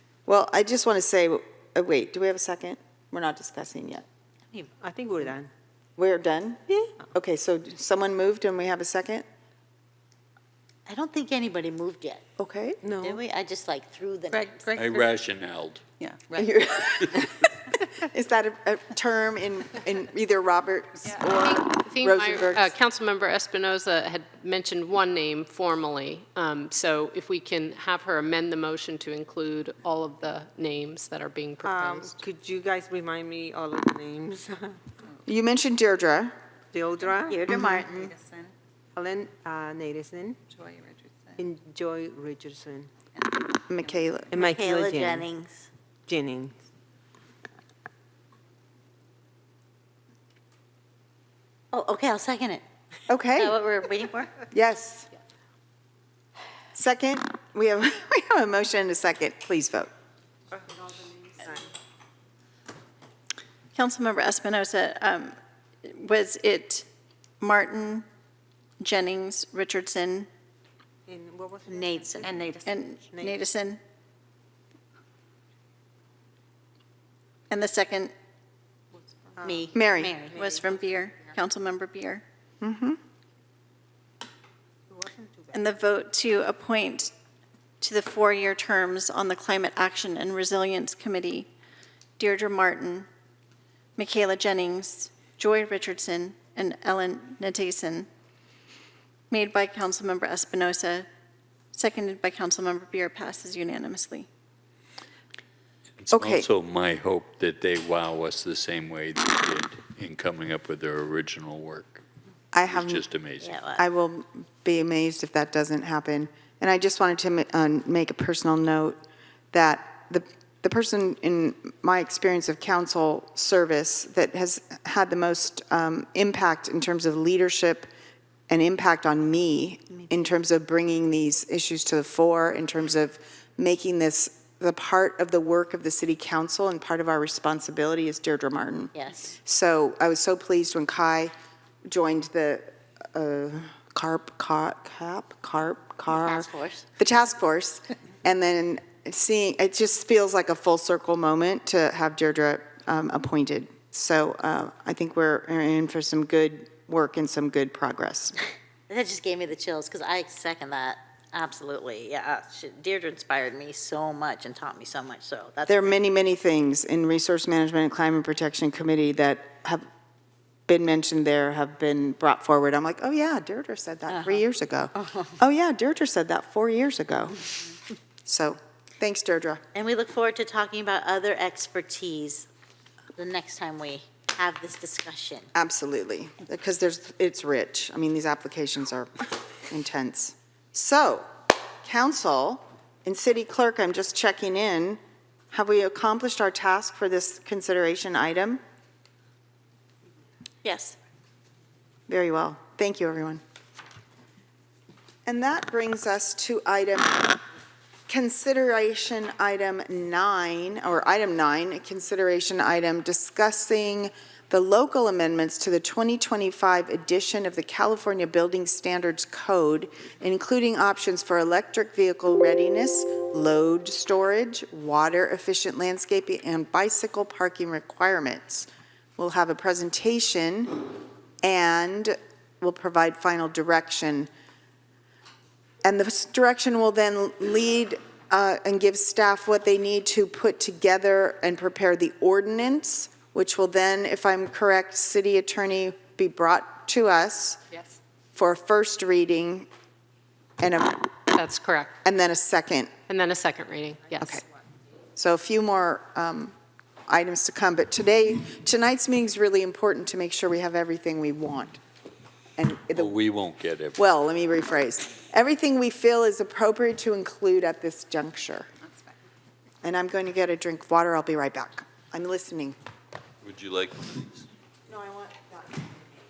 Well, I just want to say, uh, wait, do we have a second? We're not discussing yet. I think we're done. We're done? Uh-huh. Yeah. Okay, so d- someone moved and we have a second? I don't think anybody moved yet, Okay. did No. we? I just like threw the. Greg, Greg. I rationaled. You're- Is that a, a term in, in either Roberts or I think my, uh, Rosenberg's? Councilmember Espinoza had mentioned one name formally, Um, so if we can have her amend the motion to include all of the names that are being Um, proposed. could you guys remind me all of the names? You mentioned Deirdre. Deodra, Deirdre Martin. Mm-hmm. Helen uh, Naderson, and Joy Richardson, Michaela. and Michaela Kayla Jen- Jennings. Jennings. Oh, okay, I'll second it. Is that Okay, what we're waiting for? yes. Second, we have, we have a motion and a second. Please vote. Councilmember Espinoza, um, was it Martin, Jennings, Richardson, And what was her name? Nateson. And Nateson. and Nadeson? And the second Me. Mary. was from Beer, Councilmember Beer. And the vote to appoint to the four-year terms on the Climate Action and Resilience Committee, Deirdre Martin, Michaela Jennings, Joy Richardson, and Ellen Natason, made by Councilmember Espinosa, seconded by Councilmember Beer, passes unanimously. It's Okay. also my hope that they wow us the same way they did in coming up with their original work. I It's have, just amazing. Yeah, well, I will be amazed if that doesn't happen. And I just wanted to ma- uh, make a personal note that the, the person in my experience of council service that has had the most um, impact in terms of leadership and impact on me in terms of bringing these issues to the fore, in terms of making this the part of the work of the city council and part of our responsibility is Deirdre Martin. Yes. So I was so pleased when Kai joined the uh, CARP, car- CAP, CARP, CAR. Task force. The task force. And then seeing, it just feels like a full circle moment to have Deirdre um, appointed. So uh, I think we're in for some good work and some good progress. That just gave me the chills, because I second that, absolutely, yeah. uh, she- Deirdre inspired me so much and taught me so much, so that's. There are many, many things in Resource Management and Climate Protection Committee that have been mentioned there, have been brought forward. I'm like, oh yeah, Deirdre said that three years ago. Oh yeah, Deirdre said that four years ago. So, thanks Deirdre. And we look forward to talking about other expertise the next time we have this discussion. Absolutely, because there's, it's rich. I mean, these applications are intense. So, council and city clerk, I'm just checking in. Have we accomplished our task for this consideration item? Yes. Very well. Thank you, everyone. And that brings us to item, consideration item nine, or item nine, consideration item discussing the local amendments to the 2025 edition of the California Building Standards Code, including options for electric vehicle readiness, load storage, water-efficient landscaping, and bicycle parking requirements. We'll have a presentation and will provide final direction. And this direction will then lead uh, and give staff what they need to put together and prepare the ordinance, which will then, if I'm correct, city attorney, be brought to us Yes. for a first reading and a, That's correct. and then a second. And then a second reading, yes. Okay. So a few more um, items to come, but today, tonight's meeting is really important to make sure we have everything we want. And the Well, we won't get it. well, let me rephrase. Everything we feel is appropriate to include at this juncture. And I'm going to get a drink of water. I'll be right back. I'm listening. Would you like one of these? No, I want that.